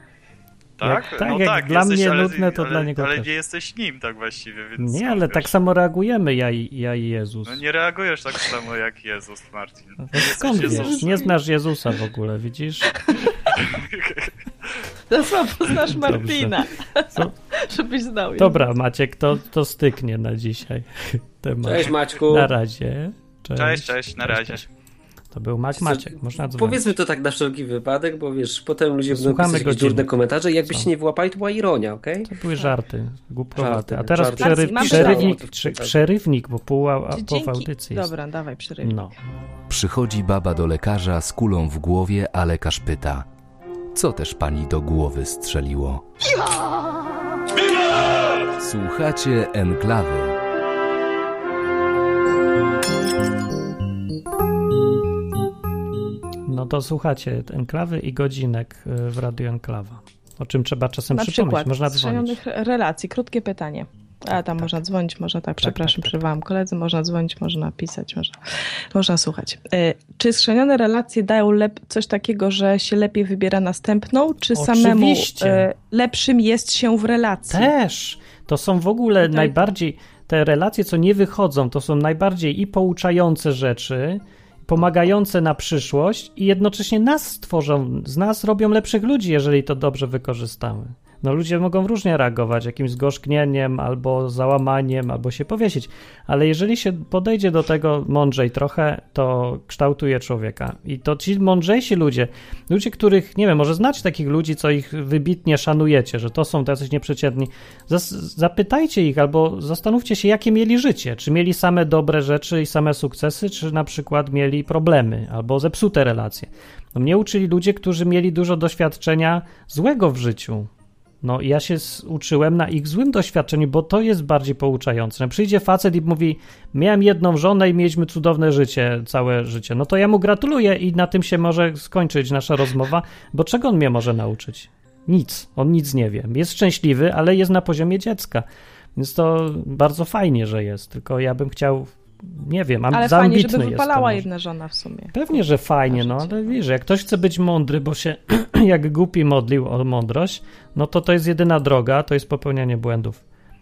Tak? Jak, tak, no jak tak, dla jesteś, mnie ale, nudne, to ale, dla niego Ale też. nie jesteś nim tak właściwie, więc... Nie, ale wiesz, tak samo reagujemy ja i, ja i Jezus. No nie reagujesz tak samo jak Jezus, Martin. No Skąd wiesz? Nie znasz Jezusa w ogóle, widzisz? Za słabo znasz Martina. Co? Żebyś znał. Dobra, Maciek, to, to styknie na dzisiaj temat. Cześć, Maćku. Na razie. Cześć, Cześć, cześć, na razie. To był Mac Maciek, można dzwonić. Powiedzmy to tak na wszelki wypadek, bo wiesz, potem ludzie będą Słuchamy pisać jakieś godziny. durne komentarze i jakbyście Co? nie wyłapali, to była ironia, okej? To były żarty, głupkowate. A Żarty, teraz żarty. przery... Racji, mamy przerywnik, żarty. przy... przerywnik, bo pół, a, Dzięki. połowa audycji jest. Dobra, dawaj, przerywnik. No. Przychodzi baba do lekarza z kulą w głowie, a lekarz pyta: Co też pani do głowy strzeliło? Słuchacie enklawy. no to słuchacie enklawy i godzinek y, w Radio Enklawa. O czym trzeba czasem Na przypomnieć. przykład można dzwonić. strzelonych relacji, krótkie pytanie. A tam można dzwonić, można tak, przepraszam, przerwałam koledzy, można dzwonić, można pisać, można, można słuchać. E, Czy schrzenione relacje dają lep- coś takiego, że się lepiej wybiera następną, czy samemu Oczywiście. e, lepszym jest się w relacji? Też. To są w ogóle najbardziej, te relacje, co nie wychodzą, to są najbardziej i pouczające rzeczy, pomagające na przyszłość i jednocześnie nas stworzą, z nas robią lepszych ludzi, jeżeli to dobrze wykorzystamy. No ludzie mogą różnie reagować, jakimś zgorzknieniem, albo załamaniem, albo się powiesić, ale jeżeli się podejdzie do tego mądrzej trochę, to kształtuje człowieka. I to ci mądrzejsi ludzie, ludzie, których, nie wiem, może znacie takich ludzi, co ich wybitnie szanujecie, że to są tacy nieprzeciętni, Zas- zapytajcie ich albo zastanówcie się, jakie mieli życie. Czy mieli same dobre rzeczy i same sukcesy, czy na przykład mieli problemy albo zepsute relacje. No, mnie uczyli ludzie, którzy mieli dużo doświadczenia złego w życiu. No i ja się s- uczyłem na ich złym doświadczeniu, bo to jest bardziej pouczające. No, Przyjdzie facet i mówi, miałem jedną żonę i mieliśmy cudowne życie, całe życie. No to ja mu gratuluję i na tym się może skończyć nasza rozmowa, bo czego on mnie może nauczyć? Nic, on nic nie wie. Jest szczęśliwy, ale jest na poziomie dziecka. Więc to bardzo fajnie, że jest, tylko ja bym chciał, nie wiem, am- Ale za fajnie, ambitny żeby jestem. wypalała może. jedna żona w sumie. Pewnie, że fajnie, no ale wiesz, jak ktoś chce być mądry, bo się jak głupi modlił o mądrość, no to to jest jedyna droga, to jest popełnianie błędów.